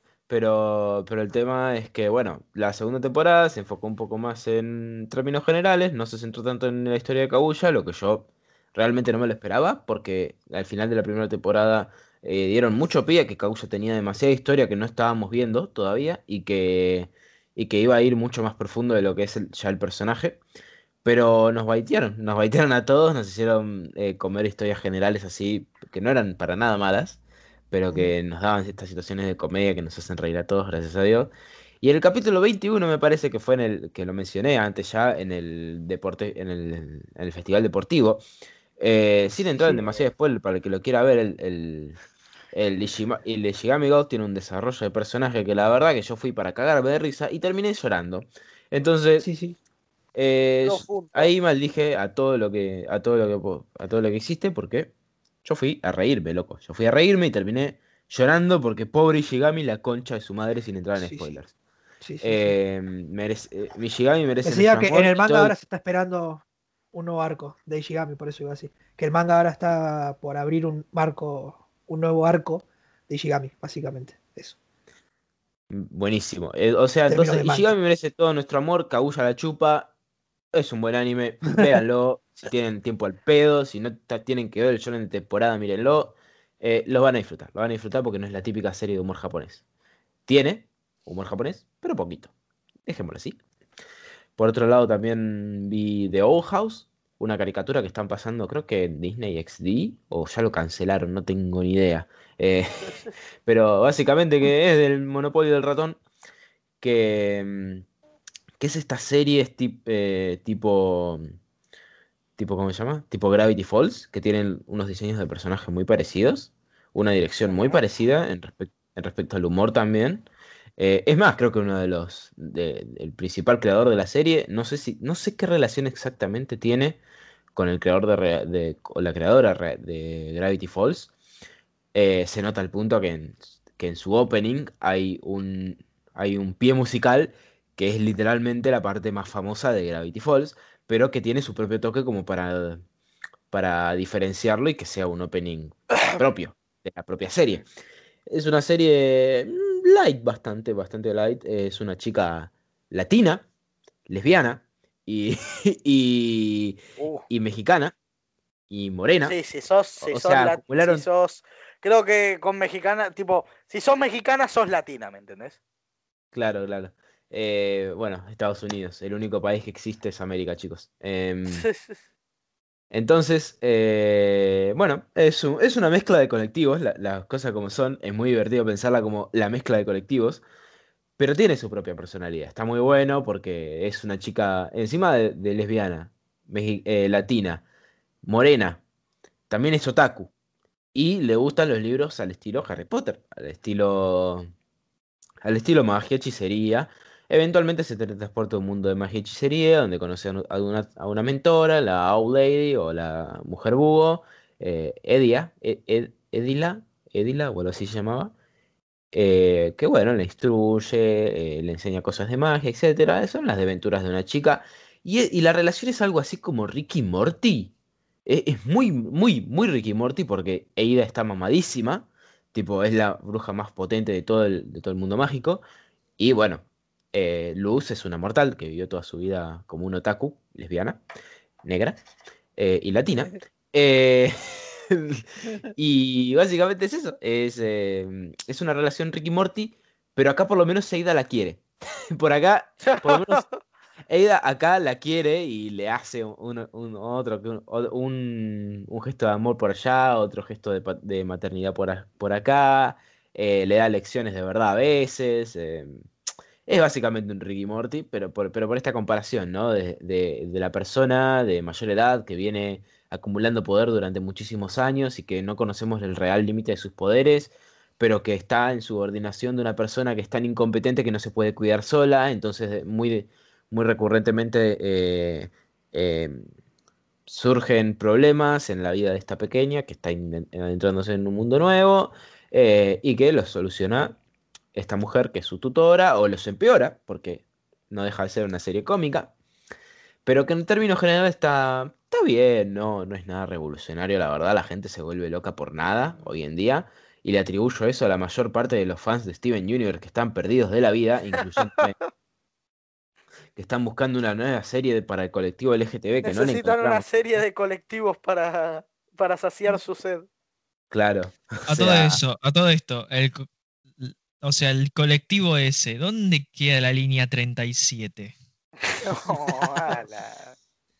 Pero, pero el tema es que, bueno, la segunda temporada se enfocó un poco más en términos generales, no se centró tanto en la historia de Kaguya, lo que yo realmente no me lo esperaba, porque al final de la primera temporada eh, dieron mucho pie que Kaguya tenía demasiada historia que no estábamos viendo todavía y que, y que iba a ir mucho más profundo de lo que es el- ya el personaje. Pero nos baitearon, nos baitearon a todos, nos hicieron eh, comer historias generales así, que no eran para nada malas, pero que nos daban estas situaciones de comedia que nos hacen reír a todos, gracias a Dios. Y el capítulo 21 me parece que fue en el, que lo mencioné antes ya, en el deporte, en el, en el festival deportivo. Eh, sin entrar en demasiado spoiler, para el que lo quiera ver, el, el, el, Ishima- el Ishigami God tiene un desarrollo de personaje que la verdad que yo fui para cagarme de risa y terminé llorando. Entonces, Sí, sí. eh, ahí maldije a todo lo que, a todo lo que, a todo lo que existe porque yo fui a reírme, loco. Yo fui a reírme y terminé llorando porque pobre Ishigami la concha de su madre sin entrar en Sí, spoilers. sí, sí. Eh, merece, eh, Ishigami merece Decía que en el manga ahora se está esperando un nuevo arco de Ishigami, por eso iba así. Que el manga ahora está por abrir un marco, un nuevo arco de Ishigami, básicamente. Eso. Buenísimo. Eh, o sea, entonces. Ishigami merece todo nuestro amor, Kaguya la chupa. Es un buen anime, véanlo. si tienen tiempo al pedo, si no tienen que ver el shonen de temporada, mírenlo. Eh, lo van a disfrutar, lo van a disfrutar porque no es la típica serie de humor japonés. Tiene humor japonés, pero poquito. Dejémoslo así. Por otro lado, también vi The Old House, una caricatura que están pasando, creo que en Disney XD, o ya lo cancelaron, no tengo ni idea. Eh, pero básicamente que es del Monopolio del Ratón, que, mm, que es esta serie es tip- eh, tipo, tipo, ¿cómo se llama? Tipo Gravity Falls, que tienen unos diseños de personajes muy parecidos, una dirección muy parecida en, respec- en respecto al humor también. Eh, es más, creo que uno de los, de- el principal creador de la serie, no sé si, no sé qué relación exactamente tiene con el creador de, re- de- o la creadora re- de Gravity Falls. Eh, se nota al punto que en, que en su opening hay un, hay un pie musical que es literalmente la parte más famosa de Gravity Falls, pero que tiene su propio toque como para, para diferenciarlo y que sea un opening propio de la propia serie. Es una serie mm, light, bastante, bastante light. Es una chica latina, lesbiana y, y, Uh, y mexicana y morena. sí, si sos, si O sos, sea, lat- acumularon- si sos, creo que con mexicana, tipo, si sos mexicana, sos latina, ¿me entendés? Claro, claro. Eh, bueno, Estados Unidos, el único país que existe es América, chicos. Em, entonces, eh, bueno, es, un- es una mezcla de colectivos, la- las cosas como son, es muy divertido pensarla como la mezcla de colectivos, pero tiene su propia personalidad. Está muy bueno porque es una chica, encima de, de lesbiana, mexi- eh, latina, morena, también es otaku, y le gustan los libros al estilo Harry Potter, al estilo al estilo magia, hechicería. Eventualmente se transporta a un mundo de magia y hechicería, donde conoce a una, a una mentora, la Owl Lady o la Mujer Búho, eh, Edia, Ed- Ed- Edila, Edila, o así se llamaba, eh, que bueno, le instruye, eh, le enseña cosas de magia, etcétera. Son las aventuras de una chica. Y, e- y la relación es algo así como Ricky Morty. E- Es, muy, muy, muy Ricky Morty porque Eida está mamadísima. Tipo, es la bruja más potente de todo el, de todo el mundo mágico. Y bueno, eh, Luz es una mortal que vivió toda su vida como un otaku, lesbiana, negra eh, y latina. Eh, y básicamente es eso. Es, eh, es una relación Ricky Morty, pero acá por lo menos Seida la quiere. por acá, por lo menos Eida acá la quiere y le hace un, un- otro, un, un- gesto de amor por allá, otro gesto de, maternidad por, a- por acá, le da lecciones de verdad a veces. Es básicamente un Ricky Morty, pero por, pero por esta comparación, ¿no? De, de- la persona de mayor edad que viene acumulando poder durante muchísimos años y que no conocemos el real límite de sus poderes, pero que está en subordinación de una persona que es tan incompetente que no se puede cuidar sola, entonces muy, muy recurrentemente eh, eh, surgen problemas en la vida de esta pequeña que está adentrándose en un mundo nuevo eh, y que los soluciona esta mujer que es su tutora o los empeora, porque no deja de ser una serie cómica, pero que en términos generales está, está bien, no, no es nada revolucionario, la verdad, la gente se vuelve loca por nada hoy en día. Y le atribuyo eso a la mayor parte de los fans de Steven Universe que están perdidos de la vida, incluyendo que están buscando una nueva serie de- para el colectivo LGTB que no le Necesitan una serie de colectivos para, para saciar su sed. Claro. A o todo eso, a todo esto, el, o sea, el colectivo ese, ¿dónde queda la línea 37? No, ala.